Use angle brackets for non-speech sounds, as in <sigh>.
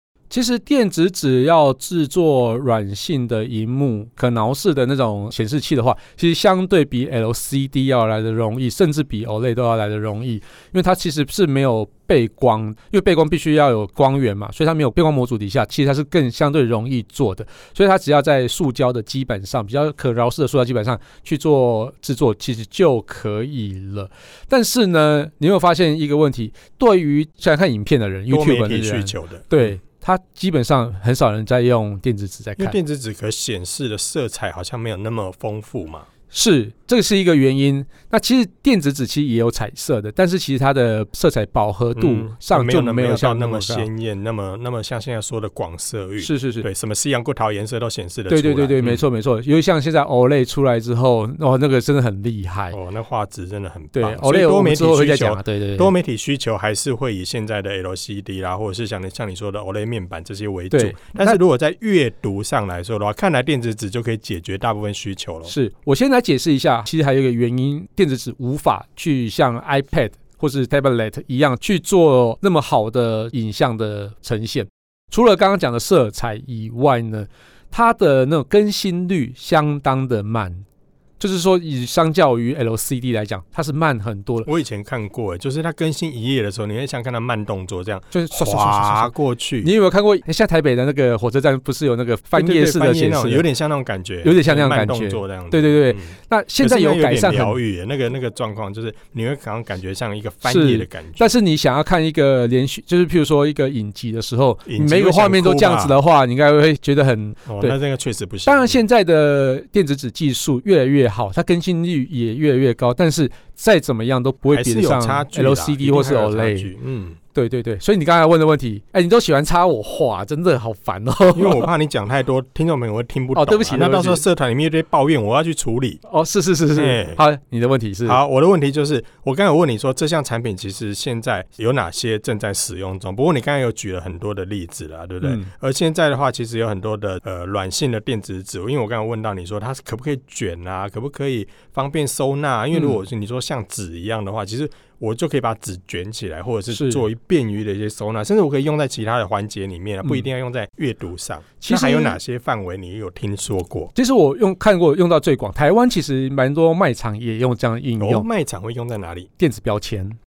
其实电子纸要制作软性的荧幕、可挠式的那种显示器的话，其实相对比 LCD 要来的容易，甚至比 OLED 都要来的容易，因为它其实是没有背光，因为背光必须要有光源嘛，所以它没有背光模组底下，其实它是更相对容易做的，所以它只要在塑胶的基板上，比较可挠式的塑胶基板上去做制作，其实就可以了。但是呢，你有没有发现一个问题？对于喜欢看影片的人、多媒 YouTube 的体需人。求的，对，它基本上很少人在用电子纸在嗯因为看，电子纸壳显示的色彩好像没有那么丰富嘛。是这个是一个原因。那其实电子纸其实也有彩色的，但是其实它的色彩饱和度嗯上没就那没有到像那么么高。鲜艳，那么那么像现在说的广色域，是是是，对，什么西洋过桃颜色都显示的出来。对对对对，嗯没。错没错。因为像现在 OLED 出来之后，哦，那个真的很厉害。哦，那画质真的很棒。对所以，OLED 多我媒们之后体会需再讲求啊。，对对多对。媒体需求还是会以现在的 LCD 啦，或者是像你像你说的 OLED 面板这些为主对。但是如果在阅读上来说的话，看来电子纸就可以解决大部分需求了。是我先来解释一下，其实还有一个原因，电子纸无法去像 iPad 或是 Tablet 一样去做那么好的影像的呈现。除了刚刚讲的色彩以外呢，它的那种更新率相当的慢，就是说以相较于 LCD 来讲，它是慢很多的，我以前看过，就是它更新一页的时候，你会像看它慢动作这样就是刷刷刷刷刷滑过去，你有没有看过？现在台北的那个火车站不是有那个翻对对页对式的翻页显那示种，？有点像那种感觉，有点像那种慢感动觉作这样子。对对对嗯，那现在可是那改善点很疗愈耶那个那个状况，就是你会好像感觉像一个翻是页的感觉。但是你想要看一个连续，就是譬如说一个影集的时候，影你集每个画面都这样子的话，你应该会觉得很。哦，对那这个确实不行。当然，现在的电子纸技术越来越好，它更新率也越来越高，但是再怎么样都不会还比是得有上差距啦啊 LCD 或是 OLED。。一定还有差距嗯，对对对，所以你刚才问的问题，哎，你都喜欢插我话，真的好烦哦。因为我怕你讲太多，听众朋友会听不懂啊。哦对不起那对不到起时候社团里面一堆抱怨，我要去处理。 <laughs> 哦，是是是哎是，好，你的问题是，好，我的问题就是，我刚才有问你说这项产品其实现在有哪些正在使用中？不过你刚才有举了很多的例子啦，对不对？嗯而现在的话，其实有很多的呃软性的电子纸，因为我刚才问到你说它是可不可以卷啊，可不可以方便收纳、啊因为如嗯果是你说像纸一样的话，其实我就可以把纸卷起来，或者是是做一便于的一些收纳，甚至我可以用在其他的环节里面啊，嗯不一定要用在阅读上。其那还有实哪些范围你有听说过？其实我用看过用到最广，台湾其实蛮多卖场也用这样的应哦，用、卖场会用在哪里？电子标签。